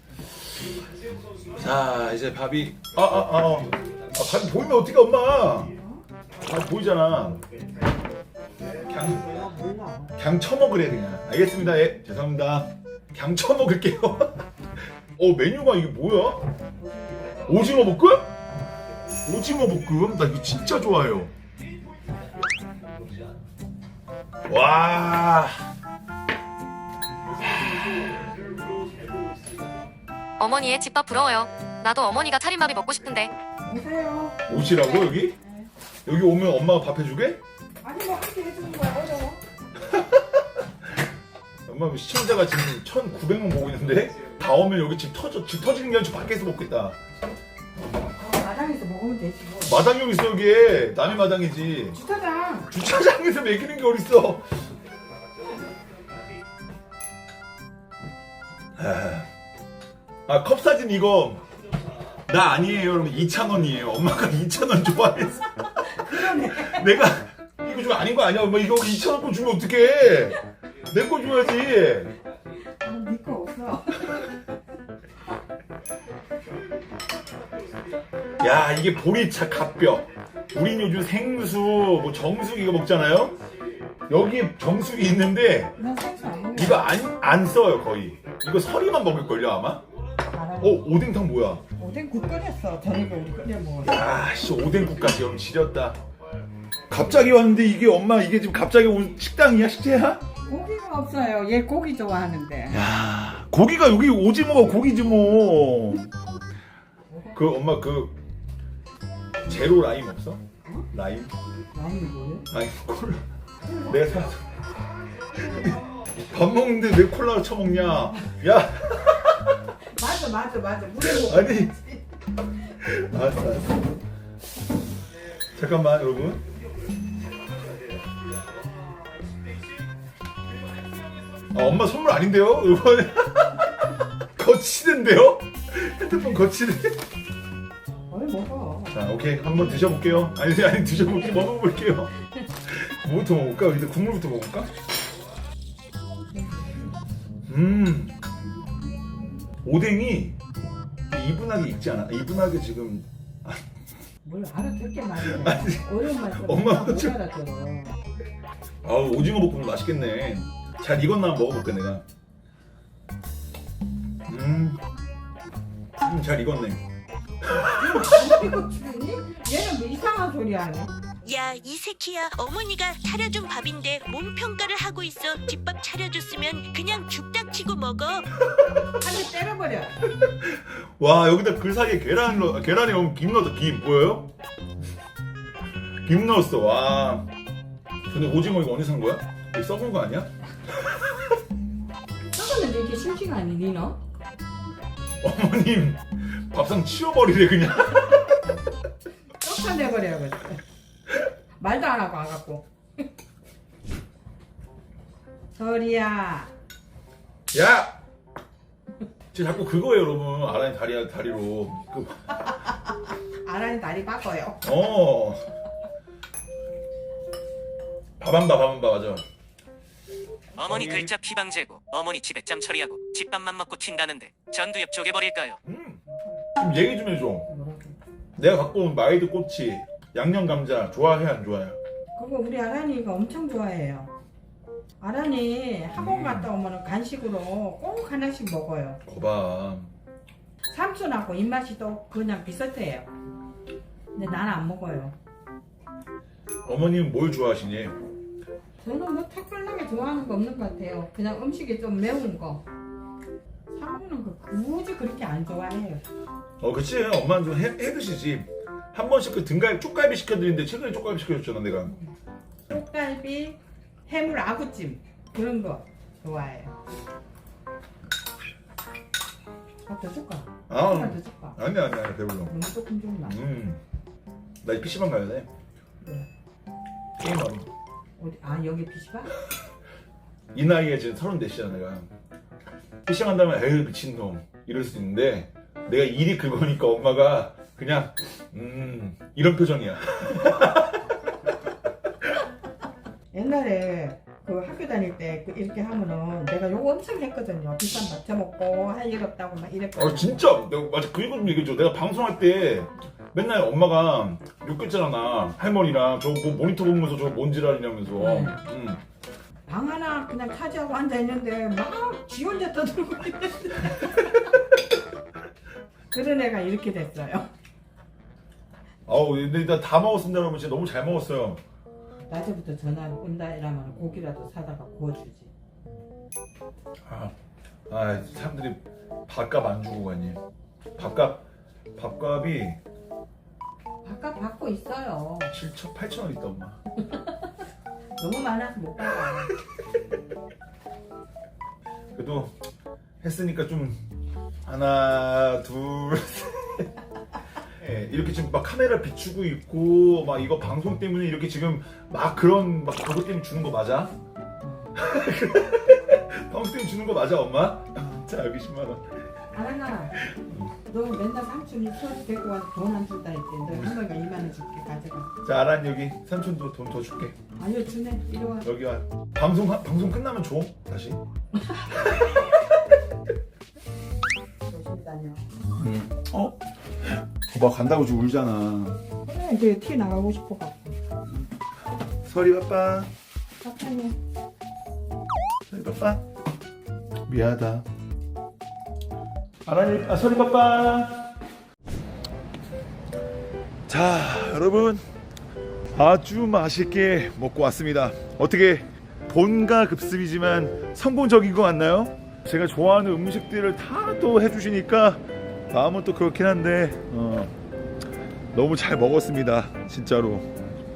자 이제 밥이 아아 아 아, 아, 아, 밥이 보이면 어떻게 엄마 밥 보이잖아 그냥. 그냥 처먹으래 그냥 알겠습니다 예 죄송합니다 그냥 처먹을게요 어 메뉴가 이게 뭐야? 오징어 볶음? 오징어 볶음 나 이거 진짜 좋아해요 와 어머니의 집밥 부러워요. 나도 어머니가 차린 밥이 먹고 싶은데. 오세요. 오시라고 여기? 여기 오면 엄마가 밥 해주게? 엄마 시청자가 지금 1,900명 보고 있는데 다 오면 여기 지금 터져 집 터지는 게 아니라 밖에서 먹겠다. 아, 마당에서 먹으면 되지 뭐. 마당용 있어 여기 남의 마당이지. 주차장. 주차장에서 먹이는 게 어딨어? 아 컵 사진 이거 나 아니에요 여러분 2,000원이에요. 엄마가 2,000원 좋아했어. 그러네. 내가 이거 좀 아닌 거 아니야? 엄마 이거 2,000원 거 주면 어떡해? 내 거 줘야지. 니거 없어. 야 이게 보리차 갓뼈 우린 요즘 생수 뭐 정수기 이거 먹잖아요? 여기에 정수기 있는데 나 생수 안 먹어. 이거 안, 안 써요 거의. 이거 서리만 먹을걸요 아마? 어 오뎅탕 뭐야? 오뎅 국 끓였어. 저녁에 우리 끓여 먹어. 아씨 오뎅국까지. 여러분 지렸다 갑자기 왔는데 이게 엄마 이게 지금 갑자기 온 식당이야 식재야? 고기가 없어요. 얘 고기 좋아하는데. 야 고기가 여기 오징어가 고기지 뭐 그 엄마 그 제로 라임 없어? 라임? 아니 뭐예요? 아니 콜라 내가 사서 밥 먹는데 왜 콜라를 처먹냐 야 맞아 맞아 맞아. 물에 먹어. 아니 알았어 알았어 잠깐만 여러분 아 엄마 선물 아닌데요? 이번에 거치는데요? 핸드폰 거치네 뭘 먹어? 자 오케이 한번 드셔볼게요 아니 아니 드셔볼게요 먹어볼게요 뭐부터 먹을까? 일단 국물부터 먹을까? 음 오뎅이 이분하게 익지 않아? 이분하게 지금 뭘 알아듣게. 아니, 어려운 말 엄마가 못 좀- 알아들어. 아 오징어 볶음 맛있겠네 잘 익었나 한번 먹어볼게 내가 음, 음, 잘 익었네 이거 죽니? 얘는 뭐 이상한 소리 하네. 야, 이 새끼야. 어머니가 차려준 밥인데 몸 평가를 하고 있어. 집밥 차려줬으면 그냥 죽딱 치고 먹어. 한 대 때려버려. 와 여기다 그 사이에 계란 넣 계란에 오면 김 넣었다 김 보여요? 김 넣었어 와 근데 오징어 이거 언제 산 거야? 이거 썩은 거 아니야? 저거는 이렇게 싱싱하니 니너? 어머님 밥상 치워버리래 그냥 쫓아내버려야겠어. 말도 안 하고 안 갖고. 설이야. 야! 쟤 자꾸 그거예요 여러분 아란이 다리, 다리로 그, 아란이 다리 바꿔요. 어 밥한바 밥한바 맞아 어머니 글자 피방제고 어머니 집에 짬 처리하고 집밥만 먹고 튄다는데 전두엽 쪼개버릴까요? 음. 좀 얘기 좀 해줘? 내가 갖고 온 마이드 꼬치 양념 감자 좋아해 안 좋아해? 그거 우리 아란이가 엄청 좋아해요. 아란이 학원 갔다 오면 간식으로 꼭 하나씩 먹어요. 거봐 삼촌하고 입맛이 또 그냥 비슷해요. 근데 나는 안 먹어요. 어머님은 뭘 좋아하시니? 저는 뭐 특별하게 좋아하는 거 없는 것 같아요. 그냥 음식이 좀 매운 거. 사 먹는 거 굳이 그렇게 안 좋아해요. 어 그치 엄마는 좀 해, 해 드시지 한 번씩 그 등갈비 쪽갈비 시켜드리는데 최근에 쪽갈비 시켜줬잖아 내가 쪽갈비, 해물 아구찜 그런 거 좋아해요. 아, 더 줄까? 아 조금만 더 줄까? 아니야 아니야 배불러 너무 조금 줬나? 음나 이 PC방 가야 돼 네. 게임하러 어디? 아 여기 PC방? 이 나이에 지금 서른 넷이잖아 내가 PC방 간다면 에휴 미친놈 이럴 수 있는데 내가 일이 그거니까 엄마가 그냥 음 이런 표정이야 옛날에 그 학교 다닐 때 그 이렇게 하면은 내가 요거 엄청 했거든요. 비싼 맞춰 먹고 할 일 없다고 막 이랬거든요. 아 진짜 내가 맞아 그 이거 좀 얘기해줘 내가 방송할 때 맨날 엄마가 욕했잖아 나 할머니랑 저뭐 모니터 보면서 저 뭔지랄이냐면서 네. 음. 방 하나 그냥 차지하고 앉아 있는데 막 지 혼자 떠들고 있는데 그런 애가 이렇게 됐어요. 아우 근데 일단 다 먹었습니다 여러분 진짜 너무 잘 먹었어요 낮에부터 전화 온다 이러면 고기라도 사다가 구워주지. 아, 아 사람들이 밥값 안 주고 가니 밥값 밥값이 바깥 받고 있어요. 7천 8천 원 있다 엄마 너무 많아서 못 받아. 그래도 했으니까 좀 하나 둘 셋. 예, 이렇게 지금 막 카메라 비추고 있고 막 이거 방송 때문에 이렇게 지금 막 그런 막 그것 때문에 주는 거 맞아? 방송 때문에 주는 거 맞아 엄마? 자 여기 10만 원. 아랑아, 너 맨날 삼촌이 수업 데리고 와서 돈 안 준다 했지. 너 한 번가 2만 원 줄게 가져가. 자 아란 여기 삼촌도 돈 더 줄게. 아니요 주네. 이리 와. 여기 와. 방송 방송 끝나면 줘 다시. 다녀. 어? 봐 간다고 지금 울잖아. 그래 이제 티 나가고 싶어 갖고. 서리 빠빠. 사탕해. 서리 빠빠. 미안하다. 아란이 아 서리 빠빠. 자 여러분 아주 맛있게 먹고 왔습니다. 어떻게 본가 급습이지만 성공적인 것 같나요? 제가 좋아하는 음식들을 다 또 해주시니까 마음은 또 그렇긴 한데 어, 너무 잘 먹었습니다. 진짜로